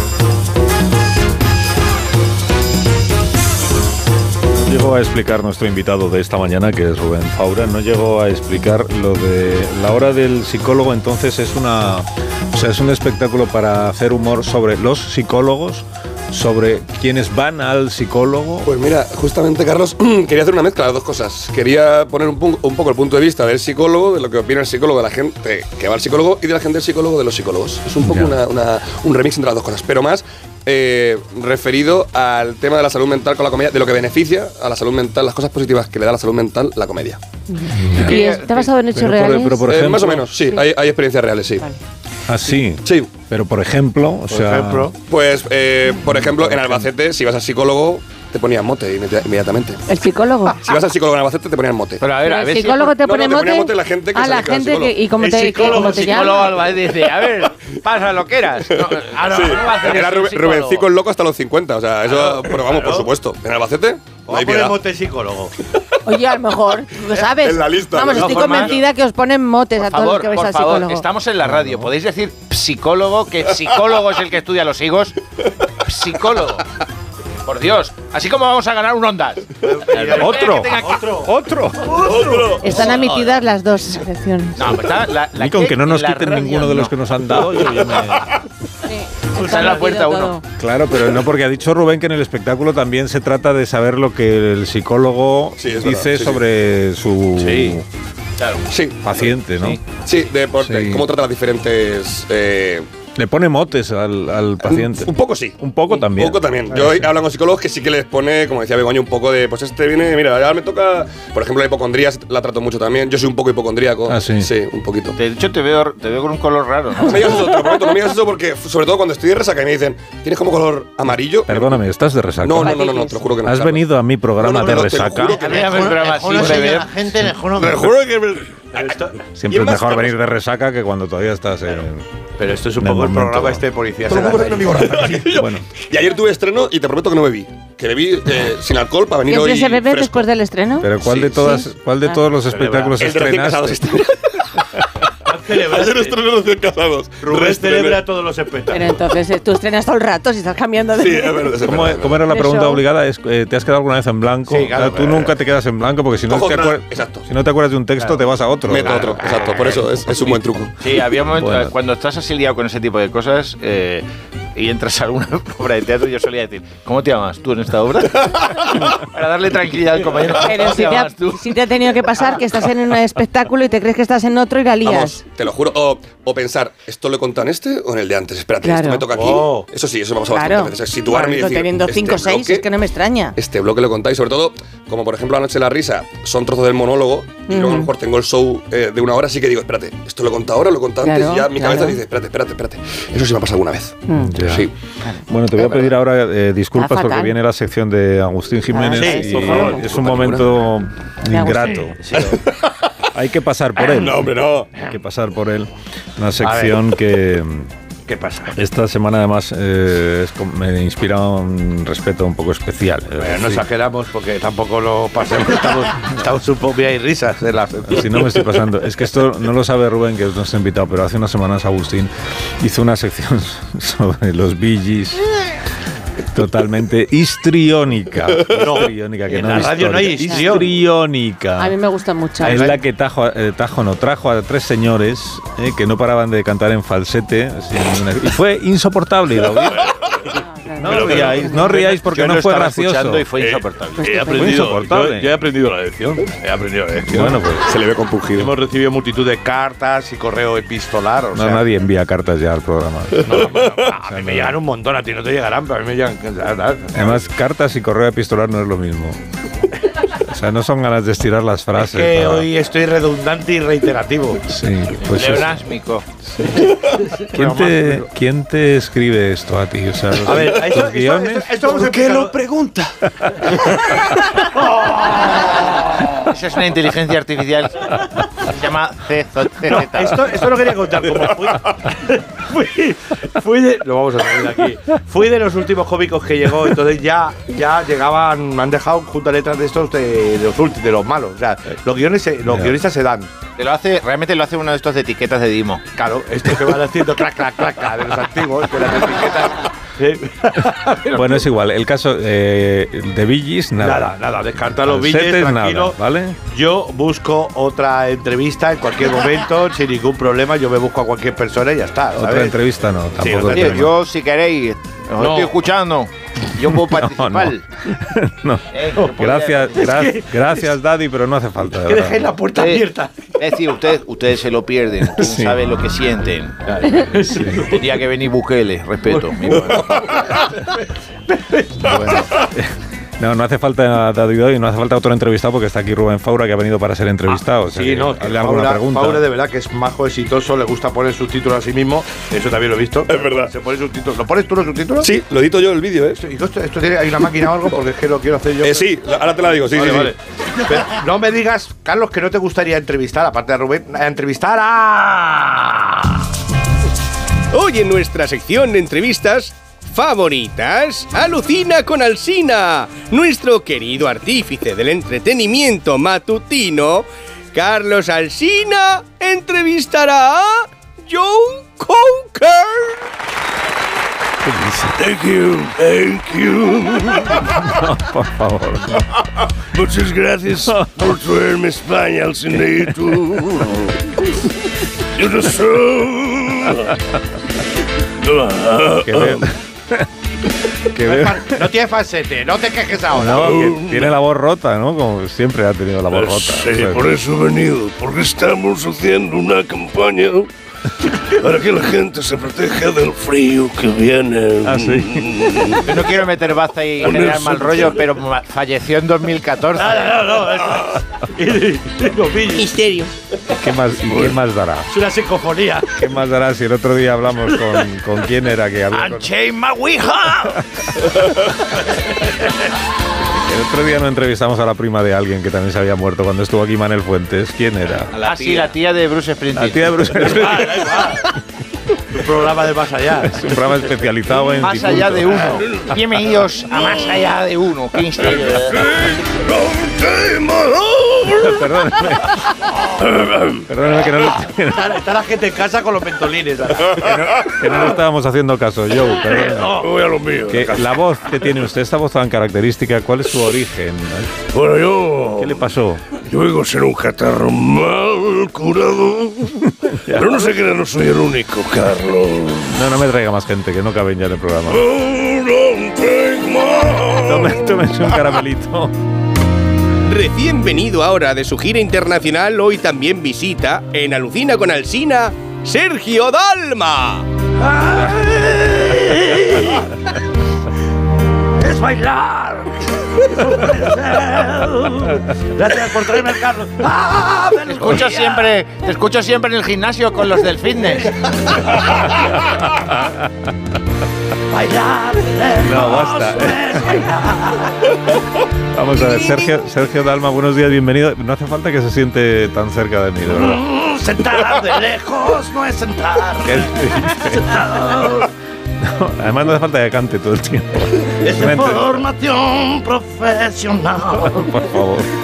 Llegó a explicar nuestro invitado de esta mañana, que es Rubén Faura, no llegó a explicar lo de la hora del psicólogo, entonces es una o sea, es un espectáculo para hacer humor sobre los psicólogos, sobre quienes van al psicólogo. Pues mira, justamente Carlos, quería hacer una mezcla de dos cosas. Quería poner un, pu- un poco el punto de vista del psicólogo, de lo que opina el psicólogo de la gente que va al psicólogo y de la gente del psicólogo de los psicólogos. Es un poco Ya. una- una- un remix entre las dos cosas, pero más eh, referido al tema de la salud mental con la comedia, de lo que beneficia a la salud mental, las cosas positivas que le da a la salud mental la comedia. ¿Y está basado en hechos Pero por- reales? pero por- Eh, más ejemplo. o menos, sí, Hay, hay experiencias reales, sí. Vale. Así. Sí, Ah, Pero por ejemplo, o sea, ejemplo. pues eh, por ejemplo, en Albacete, si vas al psicólogo, te ponían mote inmedi- inmediatamente. El psicólogo. Si vas al psicólogo en Albacete, te ponían mote. Pero a ver, a el ver. si- psicólogo te no, pone te ponía mote. mote la gente que a se la dedica al gente que, psicólogo. y cómo El te, que- psicólogo, cómo el te psicólogo llama. Alba dice, "Ah, a ver, pasa lo que eras. No, ahora Sí, Ah, no va a hacer era eso Rubén- el psicólogo. Rubencico el loco hasta los 50, o sea, eso, pero vamos, por supuesto. En Albacete, no Vamos hay a poner piedad. mote psicólogo. Oye, a lo mejor, tú lo sabes. En la lista, Vamos, de estoy todas formas. convencida que os ponen motes Por a todos los que favor, vais por al favor, psicólogo. estamos en la radio. ¿Podéis decir psicólogo? Que psicólogo es el que estudia los higos. Psicólogo. Por Dios. Así como vamos a ganar un Ondas. otro, Que tenga que- otro. Están admitidas las dos secciones. No, pero está la, la y con que- que no nos la quiten radio ninguno de los no. que nos han dado, yo ya me- Está en la puerta uno. Claro, pero no porque ha dicho Rubén que en el espectáculo también se trata de saber lo que el psicólogo Sí, es verdad, dice sí, sí. sobre su Sí. Sí, paciente, ¿no? sí, de, por- de Sí. cómo trata las diferentes. eh, Le pone motes al, al paciente. Un, un poco sí. Un poco también. Un poco también. Yo he hablado con psicólogos que sí que les pone, como decía Begoña, un poco de, pues este viene, mira, ahora me toca, por ejemplo, la hipocondría, la trato mucho también. Yo soy un poco hipocondríaco. Ah, sí. Sí, un poquito. De hecho, te veo, te veo con un color raro. No ¿no? me digas eso, te lo prometo, no me digas eso porque, sobre todo cuando estoy de resaca y me dicen, ¿tienes como color amarillo? Perdóname, ¿estás de resaca? No, no, no, no, no, te lo juro que no. ¿Has Carlos. venido a mi programa No, no, no, de te lo resaca? juro que no. Habría un programa así, breve. gente le juro. Te lo juro que. Siempre es mejor venir de resaca que cuando todavía estás en... Pero esto es un De poco el momento. programa este de policías. Te lo en la juro que no, calle. amigo Rafa. Bueno, Y ayer tuve estreno y te prometo que no bebí. Que bebí eh, sin alcohol para venir ¿Siempre hoy. se bebe fresco. después del estreno? pero ¿cuál de todas, Sí. cuál de Ah. todos los espectáculos El de recién estrenas? eh, casados estreno. Ayer estreno los recién casados. Rubén Reestreno. celebra todos los Pero espectáculos. entonces eh, tú estrenas todo el rato si estás cambiando de. Sí, eh, es verdad. es ¿Cómo, verdad. cómo era la De pregunta show. obligada? Es, eh, ¿Te has quedado alguna vez en blanco? Sí, claro, O sea, tú claro. nunca te quedas en blanco porque si no, Cojo te, otra- acuer- exacto. si no te acuerdas de un texto te vas a otro. Meto otro, exacto. Por eso es, es un buen truco. Sí, había momentos. Bueno. Cuando estás así liado con ese tipo de cosas eh, y entras a alguna obra de teatro, yo solía decir, ¿cómo te llamas tú en esta obra? Para darle tranquilidad al compañero. Pero ¿Cómo si te te, ha, llamas tú? si te ha tenido que pasar que estás en un espectáculo y te crees que estás en otro y la lías. Vamos, te lo juro. O, o pensar, ¿esto lo he contado en este o en el de antes? Espérate, Claro. esto me toca aquí. Oh. Eso sí, eso me ha pasado Claro. bastantes veces. Es Situarme y Bueno, decir, teniendo este 5 o 6, bloque- es que no me extraña. este bloque lo contáis, sobre todo, como por ejemplo Anoche la risa, son trozos del monólogo, y luego a lo mejor tengo el show eh, de una hora, así que digo, espérate, esto lo he contado ahora, lo he contado antes, Claro, y ya mi claro. Mm. cabeza dice, espérate, espérate, espérate. Eso sí me ha pasado alguna vez. Ya. Mm. Sí. Bueno, te voy a pedir ahora eh, Está disculpas fatal. porque viene la sección de Agustín Jiménez Ah, sí, y sí, por favor. es un momento De ingrato. Hay que pasar por él. No, hombre, no. Hay que pasar por él. Una sección que mm, ¿Qué pasa? esta semana además eh, es con- me inspira un respeto un poco especial. eh, Es Pero no decir, exageramos porque tampoco lo pasemos. Estamos, estamos un poco bien y risas de la Si no me estoy pasando. Es que esto no lo sabe Rubén, que es nuestro invitado, pero hace unas semanas Agustín hizo una sección sobre los billis. Totalmente histriónica. histriónica que en la radio no hay histórica. histrión. Histriónica. A mí me gusta mucho. Es la que tajo, eh, Tajo no, trajo a tres señores eh, que no paraban de cantar en falsete. sin una- y fue insoportable. y la audiencia- Ah, claro. No ríais, no ríais porque Yo no lo fue estaba gracioso. escuchando y fue Eh, insoportable. He aprendido, yo, yo he aprendido la lección. He aprendido la lección. Bueno, pues Se le ve compungido. Hemos recibido multitud de cartas y correo epistolar. O no, sea, nadie envía cartas ya al programa. A mí me llegan un montón, a ti no te llegarán, pero a mí me llegan. Además, cartas y correo epistolar no es lo mismo. O sea, no son ganas de estirar las Es frases. que para- hoy estoy redundante y reiterativo. Sí, pues eso. Leonásmico. ¿Quién te, ¿Quién te escribe esto a ti? O sea, los, A ver, los esto, esto- guiones. esto- esto vamos a explicarlo. pregunta? Esa Oh. es una inteligencia artificial. Se llama CZ. No, esto, esto lo quería contar. Como fui, fui, fui de, lo vamos a poner aquí. Fui de los últimos cómicos que llegó, entonces ya, ya llegaban, me han dejado junto a letras de estos de, de los últimos, de los malos. O sea, los, guiones se- los Ya. guionistas se dan. Te lo hace, realmente lo hace uno de estos de etiquetas de Dimo. Claro, estos que van haciendo clac, clac, clac, clac, de los antiguos, de las etiquetas. Sí. Bueno, es igual. El caso eh, de Villis, nada. Nada, nada, descarta los Falsetes, billetes, tranquilo. nada, ¿vale? Yo busco otra entrevista en cualquier momento, sin ningún problema. Yo me busco a cualquier persona y ya está. ¿sabes? Otra entrevista no, tampoco. otra tengo. Oye, yo, si queréis, os estoy escuchando. Yo puedo participar. no. No. Eh, que podía- Gracias, gra- gracias, Daddy, pero no hace falta. de Que verdad. dejáis la puerta Eh, abierta. Es decir, ustedes, ustedes se lo pierden, ustedes Sí. no saben lo que sienten. Tenía que venir Bukele, respeto. mi hermano. No, no hace falta Daddy Daddy, no hace falta otro entrevistado porque está aquí Rubén Faura que ha venido para ser entrevistado. o sea Sí, que no, hazle alguna Paula, pregunta. Paula de verdad que es majo, exitoso, le gusta poner subtítulos a sí mismo. Eso también lo he visto. Es verdad. Se pone subtítulos. ¿Lo pones tú los subtítulos? Sí, lo edito yo el vídeo, ¿eh? ¿Y esto, esto tiene, hay una máquina o algo? Porque es que lo quiero hacer yo. Eh, sí, ahora te la digo, sí, Vale, sí, sí. vale. Pero no me digas, Carlos, que no te gustaría entrevistar, aparte de Rubén, a entrevistar a. Hoy en nuestra sección de entrevistas favoritas, alucina con Alsina, nuestro querido artífice del entretenimiento matutino, Carlos Alsina entrevistará a John Conker. Thank you, thank you. Por favor. Muchas gracias por traerme a España al cineito. Yo no soy. Que veo- que veo- No tiene falsete, no te quejes ahora. no, que tiene la voz rota, ¿no? Como siempre ha tenido la voz rota. Sí, por eso he venido, porque estamos haciendo una campaña para que la gente se proteja del frío que viene. Ah, sí. Yo no quiero meter baza y Con generar el mal subtítulo. rollo, pero ma- falleció en 2014. No, no, Misterio. ¿Qué más, y ¿Qué más dará? es una psicofonía. ¿Qué más dará si el otro día hablamos con, con quién era que había con- ¡Unchain my Ouija! El otro día no entrevistamos a la prima de alguien que también se había muerto cuando estuvo aquí Manel Fuentes. ¿Quién era? Ah, sí, la tía de Bruce Springsteen. La tía de Bruce Springsteen. Ah, Un programa de más allá. Es un programa especializado en. Más allá de difuntos. uno. Bienvenidos a Más allá de uno. Qué instante. Perdóneme. Perdóneme que no, le- Está, está la gente en casa con los mentolines. ahora. que no le estábamos haciendo caso, Joe. perdóneme. Voy a lo mío. Que la voz que tiene usted, esta voz tan característica, ¿cuál es su origen? Bueno, yo. ¿Qué le pasó? Yo vengo a ser un catarro mal curado. Pero no se crea, no soy el único, Carlos. No, no me traiga más gente, que no caben ya en el programa. Oh, don't take my- Tome, tómese un caramelito. Recién venido ahora de su gira internacional, hoy también visita en Alucina con Alsina Sergio Dalma. ¡Es bailar! Gracias por traerme el Carlos. ¡Ah, Te escucho siempre, te escucho siempre en el gimnasio con los del fitness. ¡Bailar! No, basta. Vamos a ver, Sergio, Sergio Dalma, buenos días, bienvenido. No hace falta que se siente tan cerca de mí, de verdad. Sentar de lejos no es sentar. Que es triste. No, además no hace falta que cante todo el tiempo. Es Me entre- formación profesional. Por favor.